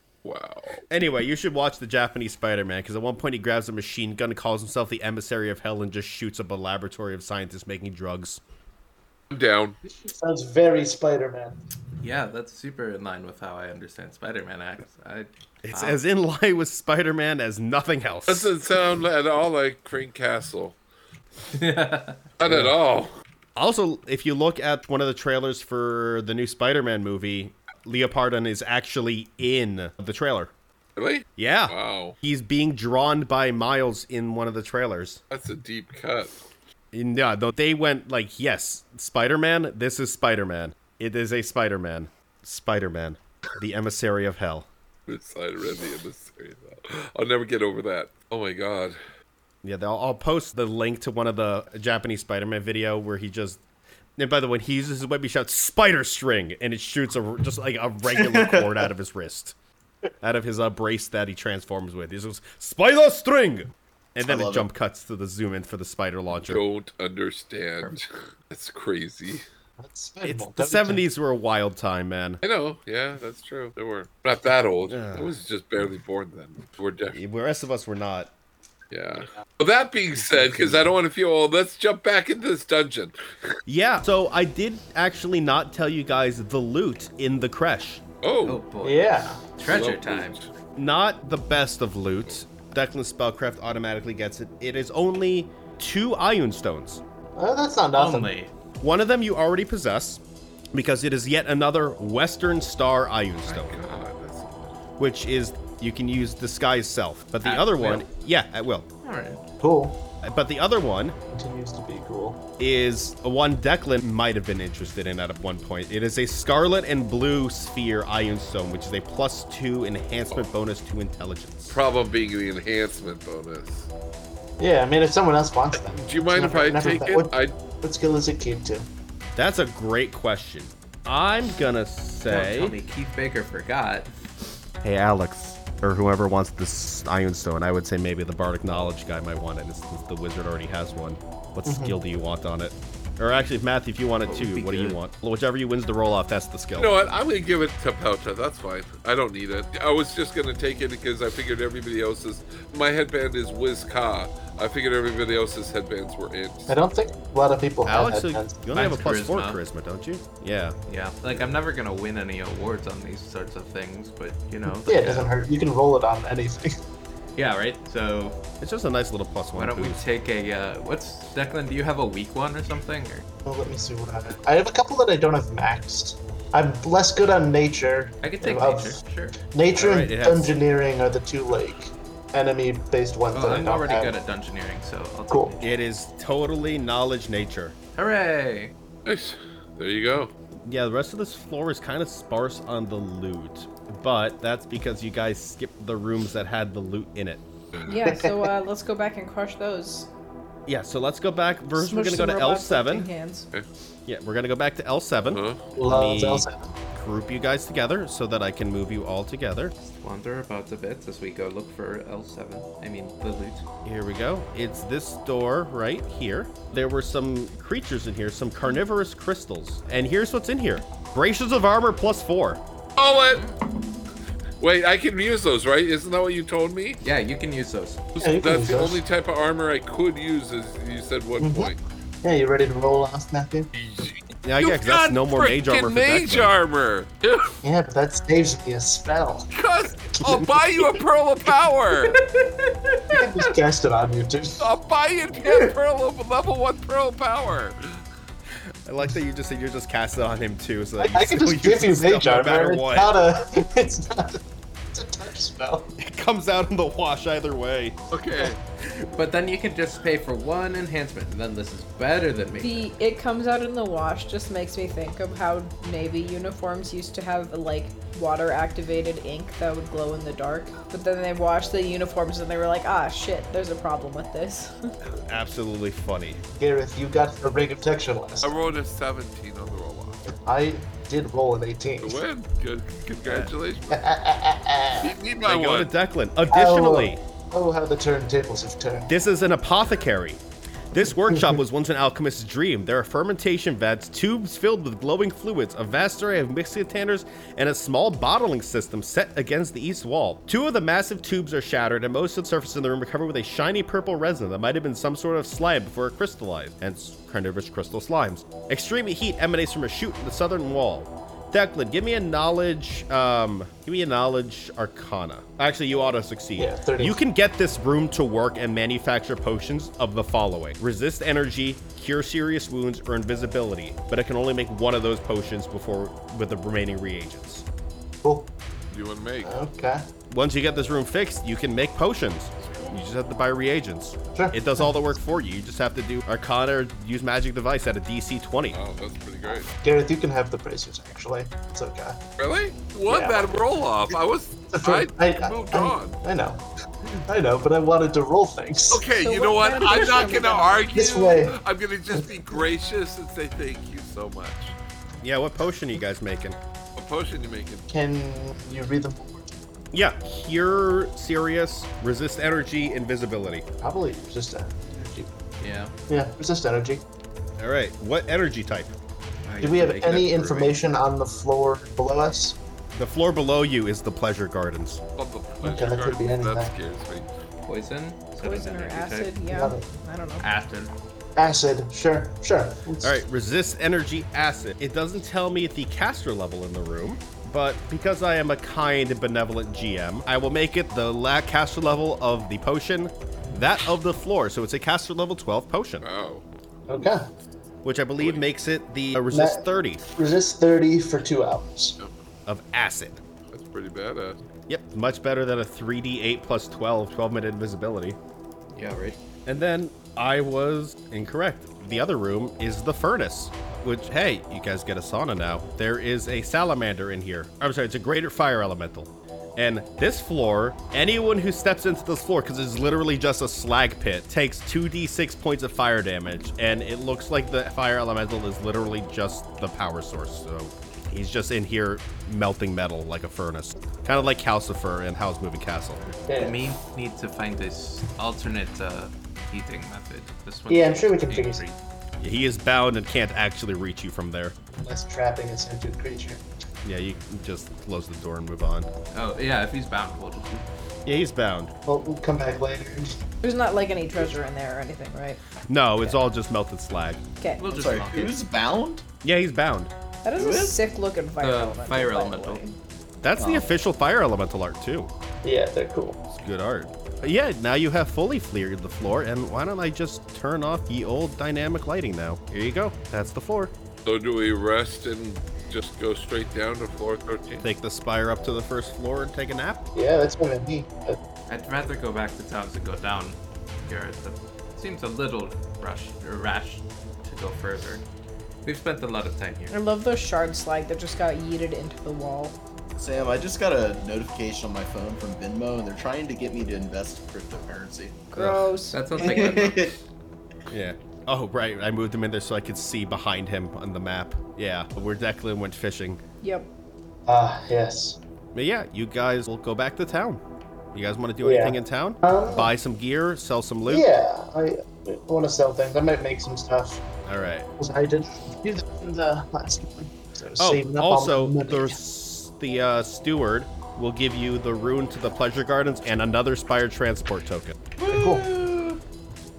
Wow. Anyway, you should watch the Japanese Spider-Man because at one point he grabs a machine gun, calls himself the emissary of hell, and just shoots up a laboratory of scientists making drugs. I'm down. Sounds very Spider-Man. Yeah, that's super in line with how I understand Spider Man acts. I, It's Wow. as in line with Spider-Man as nothing else. Doesn't sound at all like Crane Castle. Not at all. also, if you look at one of the trailers for the new Spider-Man movie, Leopardon is actually in the trailer. Really? Yeah. Wow. He's being drawn by Miles in one of the trailers. That's a deep cut. And, Yeah, though they went like, yes, Spider-Man, this is Spider-Man. It is a Spider-Man. Spider-Man, the emissary of hell. It's like read the emissary. I'll never get over that. Oh my god. Yeah, they'll, I'll post the link to one of the Japanese Spider-Man video where he just. And by the way, he uses his webby shot spider string, and it shoots a just like a regular cord out of his wrist, out of his uh, brace that he transforms with. He just goes spider string, and then I it love jump cuts to the zoom in for the spider launcher. Don't understand. That's crazy. That's It's Spider-Man. the seventies were a wild time, man. I know. Yeah, that's true. They were not that old. I was just barely born then. We're definitely. The rest of us were not. Yeah. Well, that being said, because I don't want to feel old, let's jump back into this dungeon. Yeah, so I did actually not tell you guys the loot in the creche. oh Oh. boy. Yeah. Treasure time. not the best of loot. Declan's spellcraft automatically gets it. It is only two Ion stones. Oh, that's not nothing. Only. One of them you already possess, because it is yet another Western Star Ion stone, God, that's- which is you can use disguise self. But the At other will. one, yeah, at will. Alright. Cool. But the other one Continues to be cool. is one Declan might have been interested in at one point. It is a scarlet and blue sphere Ion stone, which is a plus two enhancement bonus to intelligence. Problem being the enhancement bonus. Yeah, I mean, if someone else wants them. Do you mind if Never- I never take fa- it? What, I what skill does it keep to? That's a great question. I'm gonna say. Don't tell me Keith Baker forgot. Hey, Alex, or whoever wants this Iron Stone, I would say maybe the Bardic Knowledge guy might want it. Since the wizard already has one. What skill do you want on it? Or actually, Matthew, if you want it too, Mm-hmm. be what do you good. want? Well, whichever you wins the roll off, that's the skill. You know what? I'm gonna give it to Pelta. That's fine. I don't need it. I was just gonna take it because I figured everybody else's. My headband is Wiz Ka. I figured everybody else's headbands were ants. I don't think a lot of people Alex, have so you headbands. only have a Mine's plus four charisma. charisma, don't you? Yeah. Yeah. Like, I'm never gonna win any awards on these sorts of things, but you know. Yeah, it doesn't hurt. You can roll it on anything. Yeah, right? So, It's just a nice little plus one. why don't we boost. take a. Uh, what's. Declan, do you have a weak one or something? Or, Well, let me see what I have. I have a couple that I don't have maxed. I'm less good on nature. I could take Of- nature, sure. Nature Alright, and it has- engineering are the two like enemy-based Oh, ones Well, that I I'm don't already have. good at dungeoneering, so I'll take Cool. nature. It is totally knowledge nature. Hooray! Nice. There you go. Yeah, the rest of this floor is kind of sparse on the loot, but that's because you guys skipped the rooms that had the loot in it. Yeah, so uh, let's go back and crush those. Yeah, so let's go back. First, we we're Smush gonna go to some L7. robot lifting Hands. Yeah, we're gonna go back to L7. Huh? Love me- Zelda. Group you guys together so that I can move you all together. Wander about a bit as we go look for L7. I mean, the loot. Here we go. It's this door right here. There were some creatures in here, some carnivorous crystals. And here's what's in here Braces of Armor plus four. Call it. Oh, Wait, I can use those, right? Isn't that what you told me? Yeah, you can use those. Yeah, you can That's use the those. only type of armor I could use. Is you said one Mhm. point. Yeah, you ready to roll off, Matthew? Yeah, You've yeah, 'cause that's got no more mage armor frickin' for mage Declan. armor. Yeah, but that saves me a spell. God I'll buy you a pearl of power. You can just cast it on YouTube. Oh, I'll buy you a pearl of level one pearl of power. I like that you just said you're just cast it on him too, so that you I can still just give use you the mage spell no matter armor. it's what. not a. It's not. A, it's a touch spell. It comes out in the wash either way. Okay. But then you can just pay for one enhancement, and then this is better than me. The it comes out in the wash just makes me think of how navy uniforms used to have like water activated ink that would glow in the dark. But then they washed the uniforms and they were like, ah shit, there's a problem with this. Absolutely funny. Gareth, you got the ring of protection last. I rolled a 17 on the roll off. I did roll an 18. The win. Good. Congratulations. You need my I go to one. Declan. Additionally, Oh, how the turntables have turned. this is an apothecary. This workshop was once an alchemist's dream. There are fermentation vats, tubes filled with glowing fluids, a vast array of mixed containers, and a small bottling system set against the east wall. Two of the massive tubes are shattered, and most of the surface in the room are covered with a shiny purple resin that might have been some sort of slime before it crystallized, hence carnivorous crystal slimes. Extreme heat emanates from a chute in the southern wall. Declan, give me a knowledge. Um, give me a knowledge arcana. Actually, you auto succeed. Yeah, 30. you can get this room to work and manufacture potions of the following: resist energy, cure serious wounds, or invisibility. But it can only make one of those potions before with the remaining reagents. Cool. You want to make? Okay. Once you get this room fixed, you can make potions. You just have to buy reagents. Sure. It does all the work for you. You just have to do arcana or use magic device at a DC 20. Oh, that's pretty great. Gareth, you can have the bracers, actually. It's okay. Really? What Yeah. that roll off? I was. I, moved I- on. I know. I know, but I wanted to roll things. Okay, So you what know what? kind of I'm person not are we gonna gonna- argue. This way. I'm gonna just be gracious and say thank you so much. Yeah, what potion are you guys making? What potion you making? Can you read them? Yeah, cure serious, resist energy, invisibility. Probably resist energy. Yeah. Yeah, resist energy. All right, what energy type? Do we have any information on the floor below us? The floor below you is the pleasure gardens. On the Okay, that could be pleasure anything. garden. That scares me. Poison? Is that an Poison or energy acid, type? yeah. I don't know. Acid. Acid. Sure, sure. All right, resist energy acid. It doesn't tell me the caster level in the room, but because I am a kind and benevolent GM, I will make it the la- caster level of the potion, that of the floor. So it's a caster level 12 potion, Wow. Okay. which I believe makes it the uh, resist That- 30 Resist 30 for two hours. of acid. That's pretty badass. Yep, much better than a 3d8 plus 12, 12 minute invisibility. Yeah, right. And then I was incorrect. The other room is the furnace, which, hey, you guys get a sauna now. There is a salamander in here. I'm sorry, it's a greater fire elemental. And this floor, anyone who steps into this floor, because it's literally just a slag pit, takes 2d6 points of fire damage. And it looks like the fire elemental is literally just the power source. So he's just in here melting metal like a furnace. Kind of like Calcifer in Howl's Moving Castle. Yeah. We need to find this alternate uh, heating method. This one. Yeah, I'm sure we can figure being free. He is bound and can't actually reach you from there. Unless trapping is into a creature. Yeah, you can just close the door and move on. Oh, yeah, if he's bound, we'll just. Yeah, he's bound. Well, we'll come back later. There's not like any treasure in there or anything, right? No, it's all just melted slag. Okay. We'll just Sorry, lock it. who's bound? Yeah, he's bound. That is a Good. sick looking fire The elemental. Uh, fire by the elemental. way. That's the Wow. official fire elemental art too. Yeah, they're cool. It's good art. But yeah, now you have fully cleared the floor, and why don't I just turn off the old dynamic lighting now? Here you go. That's the floor. So do we rest and just go straight down to floor 13? Take the spire up to the first floor and take a nap. Yeah, that's what I need. Uh, I'd rather go back to towns and go down, Garrett. That seems a little rush or rash to go further. We've spent a lot of time I here. love those shard slag that just got yeeted into the wall. Sam, I just got a notification on my phone from Venmo, and they're trying to get me to invest in cryptocurrency. Gross. That sounds like Venmo. Yeah. Oh right, I moved him in there so I could see behind him on the map. Yeah, where Declan went fishing. Yep. Ah, yes. But yeah, you guys will go back to town. You guys want to do Yeah. anything in town? Um, Buy some gear, sell some loot. Yeah, I want to sell things. I might make some stuff. All right. 'Cause I didn't do that in the last one. uh, So saving Oh, up all also, my money. the s- the uh, steward will give you the rune to the pleasure gardens and another spire transport token. Cool.